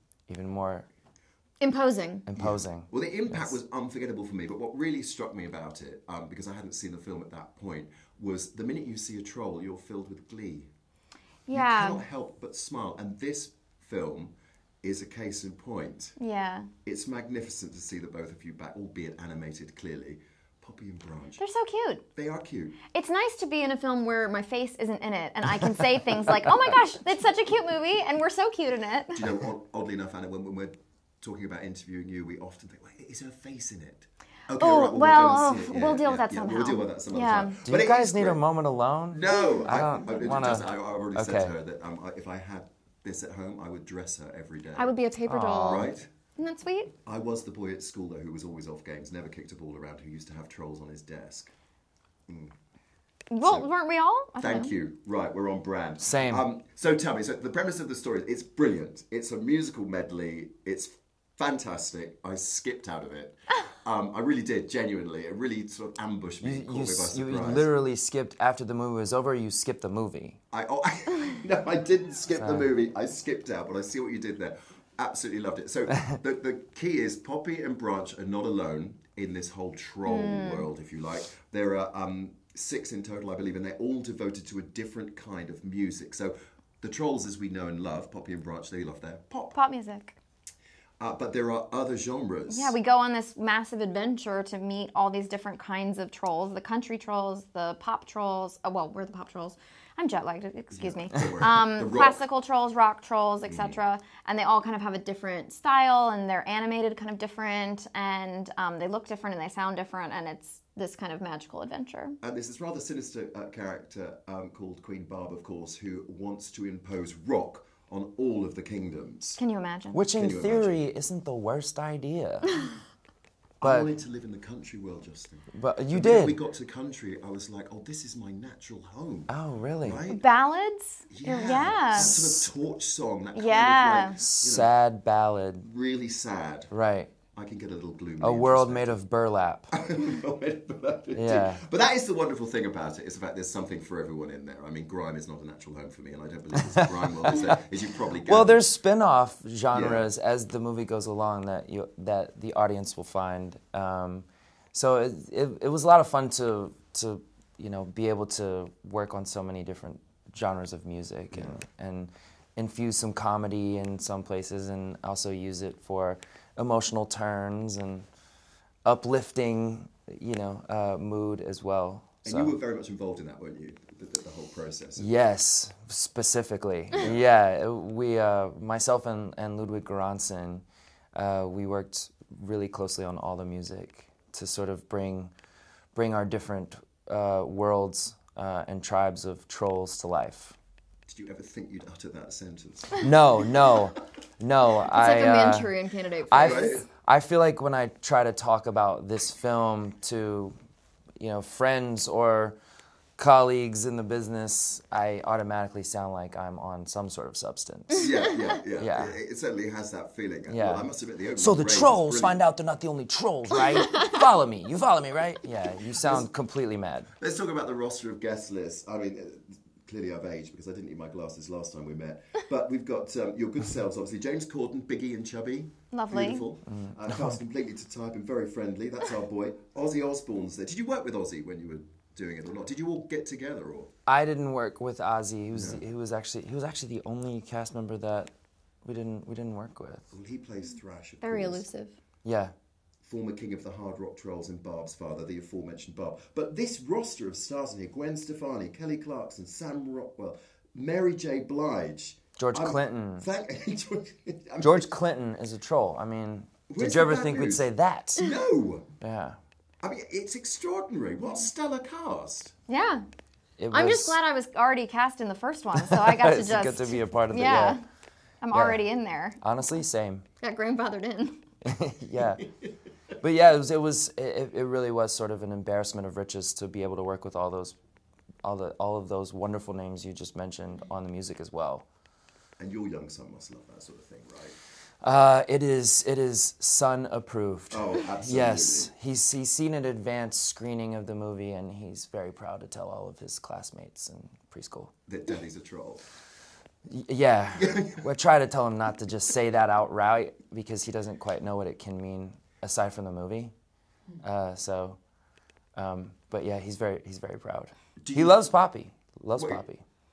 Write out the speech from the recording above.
even more Imposing. imposing. Well, the impact was unforgettable for me, but what really struck me about it, um, because I hadn't seen the film at that point, was the minute you see a troll, you're filled with glee. Yeah. You Yeah. cannot help but smile. And this film is a case in point. Yeah. It's magnificent to see the both of you back, albeit animated clearly. Poppy and Branch. They're so cute. They are cute. It's nice to be in a film where my face isn't in it and I can say things like, oh my gosh, it's such a cute movie and we're so cute in it. Do you know, oddly enough, Anna, when, when we're talking about interviewing you, we often think, Wait, is her face in it? Okay, Oh, all right, well, we'll, go and see oh. Yeah, we'll deal yeah, with that yeah, somehow. We'll deal with that some other Yeah. time. Do But you guys is need a moment alone? No, I don't I, wanna- just- I, I already said to her that um, I- if I had this at home, I would dress her every day. I would be a paper doll. Right? Isn't that sweet? I was the boy at school though who was always off games, never kicked a ball around, who used to have trolls on his desk. Well, So- weren't we all? I Thank think. you. Right, we're on brand. Same. Um, so tell me, so the premise of the story, it's brilliant. It's a musical medley. It's fantastic. I skipped out of it. Um, I really did, genuinely. It really sort of ambushed me, You, caught you, me by s- you literally skipped after the movie was over. You skipped the movie. I, oh, no, I didn't skip the movie. I skipped out, but I see what you did there. Absolutely loved it. So the, the key is Poppy and Branch are not alone in this whole troll world, if you like. There are um, six in total, I believe, and they're all devoted to a different kind of music. So the trolls, as we know and love, Poppy and Branch, they love their pop. Pop music. Uh, but there are other genres. Yeah, we go on this massive adventure to meet all these different kinds of trolls the country trolls, the pop trolls. Oh, well, we're the pop trolls. I'm jet lagged, excuse me. worry. The Um. Mm-hmm. classical trolls, rock trolls, etc. And they all kind of have a different style and they're animated kind of different and um, they look different and they sound different and it's this kind of magical adventure. And there's this rather sinister uh, character um, called Queen Barb, of course, who wants to impose rock on all of the kingdoms. Can you imagine? Which, in you theory, isn't the worst idea. But, I wanted to live in the country world, Justin. but you The minute did. We got to the country. I was like, "Oh, this is my natural home." oh, really? Right? Ballads? Yeah. Yeah. That sort of torch song. That kind Yeah. of like, you know, Sad ballad. really sad. Right. I can get a little gloomy. A world made of burlap. Yeah. But that is the wonderful thing about it, is the fact there's something for everyone in there. I mean, grime is not a natural home for me, and I don't believe there's a grime world, is there? As you probably. Well, there's spin-off genres as the movie goes along that you that the audience will find. Um, so it, it, it was a lot of fun to to you know be able to work on so many different genres of music and and infuse some comedy in some places and also use it for emotional turns and uplifting you know uh, mood as well. And So. you were very much involved in that, weren't you? The, the, the whole process. Yes, specifically. yeah, we, uh, myself and, and Ludwig Göransson, uh, we worked really closely on all the music to sort of bring, bring our different uh, worlds uh, and tribes of trolls to life. Did you ever think you'd utter that sentence? No, no, no. It's I, like a uh, Manchurian candidate for I, I feel like when I try to talk about this film to, you know, friends or colleagues in the business, I automatically sound like I'm on some sort of substance. yeah, yeah, yeah. Yeah. It, it certainly has that feeling. Yeah. Well, I must admit, the So the trolls find out they're not the only trolls, right? follow me. You follow me, right? Yeah, you sound completely mad. Let's talk about the roster of guest lists. I mean, uh, clearly I've aged because I didn't need my glasses last time we met. But we've got um, your good selves, obviously. James Corden, Biggie and Chubby. Lovely. Beautiful. Uh, cast completely to type and very friendly. That's our boy. Ozzy Osbourne's there. Did you work with Ozzy when you were doing it or not? Did you all get together or? I didn't work with Ozzy. He was he was actually he was actually the only cast member that we didn't we didn't work with. Well, he plays Thrash, of Very course. elusive. Yeah. Former king of the hard rock trolls and Barb's father, the aforementioned Barb. But this roster of stars in here Gwen Stefani, Kelly Clarkson, Sam Rockwell, Mary J. Blige. George I'm- Clinton. Thank George, I'm- George Clinton is a troll. I mean, Where's did you ever the think we'd say that? No! Yeah. I mean, it's extraordinary. What stellar cast. Yeah. It I'm just glad I was already cast in the first one, so I got to it's just good to be a part of it. yeah. Yeah. I'm already in there. Honestly, same. Got grandfathered in. yeah. But yeah, it was it was it, it really was sort of an embarrassment of riches to be able to work with all those, all the all of those wonderful names you just mentioned on the music as well. And your young son must love that sort of thing, right? Uh, it is it is son approved. Oh, absolutely. Yes, he's he's seen an advanced screening of the movie, and he's very proud to tell all of his classmates in preschool. That Daddy's a troll. Y- Yeah, we try to tell him not to just say that outright because he doesn't quite know what it can mean aside from the movie. Uh, so, um, but yeah, he's very he's very proud. Do He you- loves Poppy. Loves Wait. Poppy.